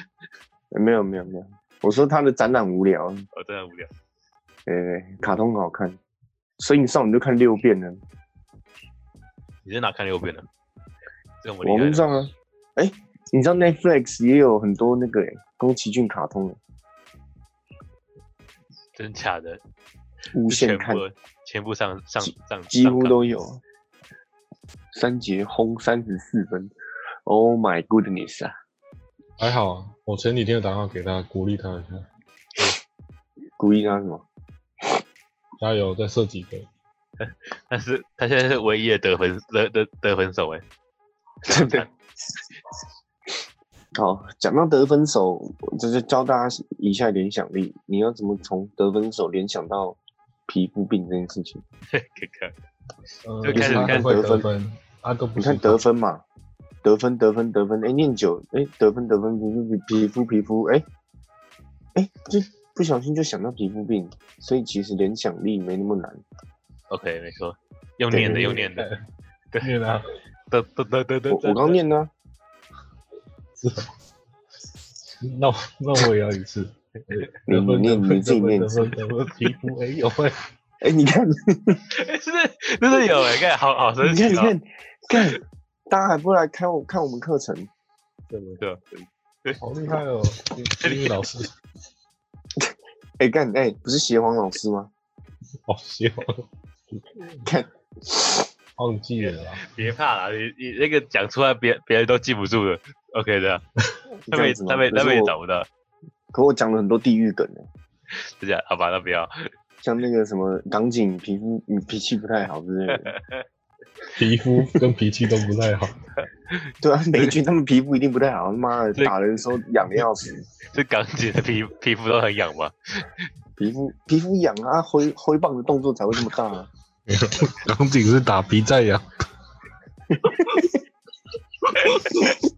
呃没有没有没有，我说他的展览无聊，我、真的无聊。对对对，卡通好看，《所以你上你就看六遍了，你在哪看六遍的？这么网厉害络的？上啊，哎、你知道 Netflix 也有很多那个、哎宫崎骏卡通，真假的？无是限全看部，全部上上几上，几上乎岗都有。三节轰三十四分，Oh my goodness 啊！还好啊。我前几天有打电话给他，鼓励他一下，鼓励他什么？加油，再射几个。但是他现在是唯一的得分得得得分手哎，真的。 好，讲到得分手，我就是教大家一下联想力，你要怎么从得分手联想到皮肤病这件事情？看看嗯就开始他看会得得分分，他都不你是看得分嘛，得分得分得分，哎、念久，哎、得分得分，皮肤皮肤皮肤，哎、哎、就不小心就想到皮肤病，所以其实联想力没那么难。 ，OK 没错，用对念的对用对念的，对面啊，得得得得得，我我刚念呢、啊，那我那我也要一次。你你念你自己念一得次，分得分皮肤哎呦喂，哎、你 看哎真的真的有哎，看好好神 你看奇你啊哦，看，看大家还不来看我看我们课程？真的对，好厉害哦！英语老师， 哎、干哎、不是邪皇老师吗？好笑，看 忘记了啦。别怕啦，你你那个讲出来别别人都记不住的，OK 的，这他们样也子吗他们也可是他们也我找不到，可我讲了很多地狱梗呢，就这样，好吧，那不要，像那个什么港警皮肤嗯脾气不太好之类的。皮肤跟脾气都不 太好， 对啊，美军他们皮肤一定不太好，他妈的对打人的时候痒的要死，这港姐的皮皮肤都很痒吧？皮肤皮肤痒啊，挥挥棒的动作才会这么大、 啊。港警是打皮在痒，